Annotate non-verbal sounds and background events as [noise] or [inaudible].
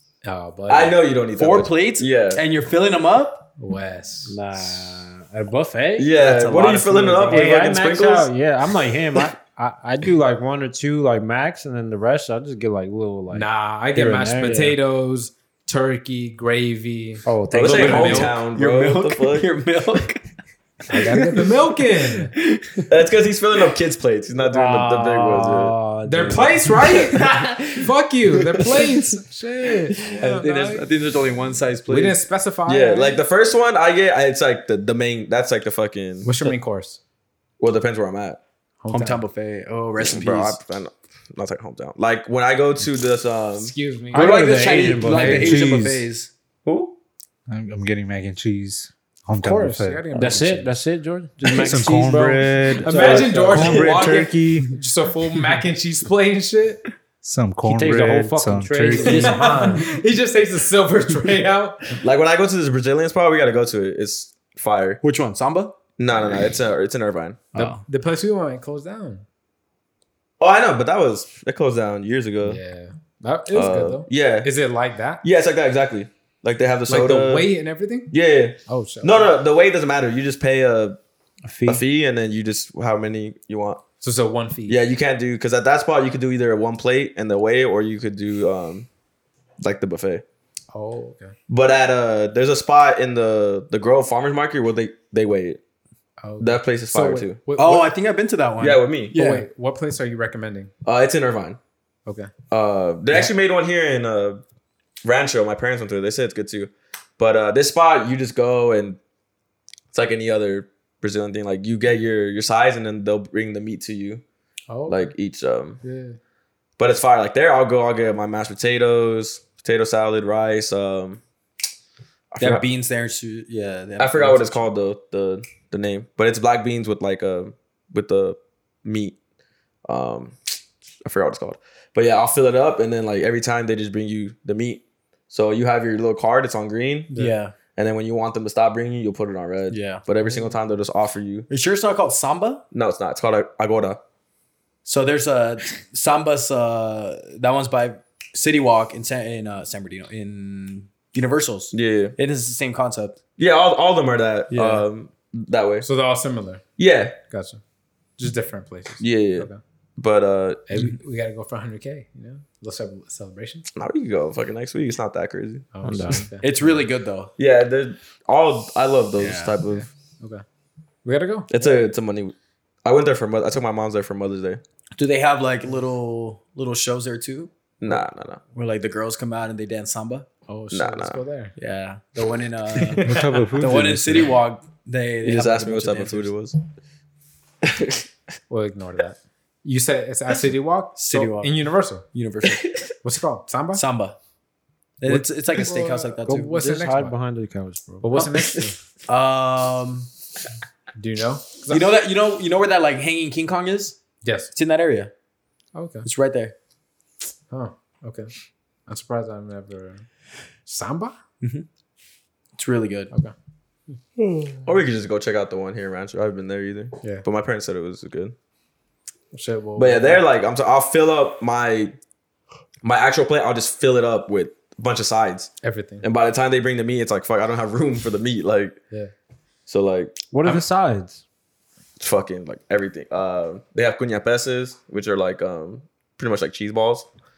Oh, but I know you don't eat that four much. plates. Yeah. and you're filling them up. Wes. Nah, at a buffet. Yeah, That's a what lot are you of filling food. it up with? Hey, I Fucking max sprinkles? out. Yeah, I'm like him. I, I I do like one or two like max, and then the rest I just get like little like. Nah, I Here get and mashed there, yeah. potatoes, turkey, [laughs] gravy. Oh, Bro, thank This Little ain't bit of milk. hometown, bro. [laughs] What the fuck? Your [laughs] milk. I gotta get the milk in. That's because he's filling up kids' plates. He's not doing the, the big ones. yeah. Aw, Their Ah, dude. plates, right? [laughs] Fuck you. Their plates. Shit. Yeah, I think, there's, dog. I think there's only one size we didn't plate. specify. Yeah, right? like the first one I get, I- it's like the, the main. That's like the fucking. What's your main course? Well, depends where I'm at, Hometown buffet. Oh, recipes. bro. I, I know, not like hometown. Like when I go to this, um, Excuse me. I go like to the the Chinese, Asian like the buffet. Asian Jeez. buffets. who? I'm, I'm getting mac and cheese. Hometown Of course. you buffet. gotta get That's mac it. and cheese. That's it, Jordan. Just Some mac and cheese, bro. cornbread. Imagine [laughs] George cornbread walking- turkey. Just a full mac and cheese plate and shit. Some He cornbread. takes the whole fucking some tray. turkey. [laughs] It's just mine. he just takes a silver [laughs] tray out. Like when I go to this Brazilian spot, we gotta go to it. It's fire. Which one? Samba? No, no, no. It's a, it's in Irvine. The, the place we went closed down. Oh, I know, but that was that closed down years ago. Yeah, Yeah. Uh, That, it was good though. yeah, Is it like that? yeah. It's like that exactly. Like they have the like soda. the weight and everything? Yeah, yeah. Oh shit. No, no. The weight doesn't matter. You just pay a, A fee. a fee, and then you just how many you want. So it's a one fee. Yeah, you can't do because at that spot you could do either one plate and the way, or you could do um like the buffet. Oh, okay. But at uh there's a spot in the the Grove Farmers Market where they they weigh it. Oh, That place is fire wait, too. wait, Oh, what, I think I've been to that one. Yeah, with me. oh, yeah. wait, what place are you recommending? Uh, it's in Irvine. Okay. Uh, they actually made one here in uh Rancho. My parents went through. They said it's good too. But uh this spot you just go and it's like any other Brazilian thing. Like you get your your size and then they'll bring the meat to you. Oh, Like each um yeah. But it's fire. Like there, I'll go. I'll get my mashed potatoes, potato salad, rice. Um, I They have forgot, beans there. and shoot- Yeah. they have I forgot beans. what it's called though. The the name, but it's black beans with like a with the meat. Um, I forgot what it's called. But yeah, I'll fill it up, and then like every time they just bring you the meat. So you have your little card. It's on green, Yeah. and then when you want them to stop bringing you, you'll put it on red. Yeah. But every single time they'll just offer you. You sure it's not called Samba? No, it's not. It's called a- Agora. So there's a Samba's, uh, that one's by City Walk in San, in, uh, San Bernardino, in Universals. Yeah, It is the same concept. yeah. All, all of them are that. Um, that way. So they're all similar. Yeah, Gotcha. Just different places. yeah, yeah. Okay. But uh, Hey, we, we gotta go for 100k. You know, let's have a celebration. No, we can go fucking next week. It's not that crazy. Oh, I'm shit, down. Okay. It's really good though. Yeah, they're all. I love those Yeah. type of. okay, we gotta go. It's a it's a money. I went there for mother. I took my mom's there for Mother's Day. Do they have like little little shows there too, Nah, nah, nah. where like the girls come out and they dance samba? Oh shit, Nah, let's nah. go there. Yeah, the one in uh, What type of food? the is one in this? City Walk. They, they You just have, like, asked a me what bunch type of food it dancers. was. We'll ignore that. You said it's at City Walk. City So, Walk. in Universal. Universal What's it called? Samba. [laughs] samba. It's it's like a steakhouse like that Go- too. what's the Just next hide one? Oh, behind the couch, bro. But what's the next one? Um, Do you know? you know that you know you know where that like hanging King Kong is? Yes. It's in that area. Okay. It's right there. Oh, okay. I'm surprised I've never Samba. It's really good. Okay. Or we could just go check out the one here in Rancho. I haven't been there either. Yeah. But my parents said it was good. Shit. Well, But yeah, they're like I'm. T- I'll fill up my my actual plate. I'll just fill it up with a bunch of sides. everything. And by the time they bring the meat, it's like fuck. I don't have room for the meat. Like Yeah. So like What are the sides? fucking like everything. Uh, they have cuña peces, which are like um pretty much like cheese balls.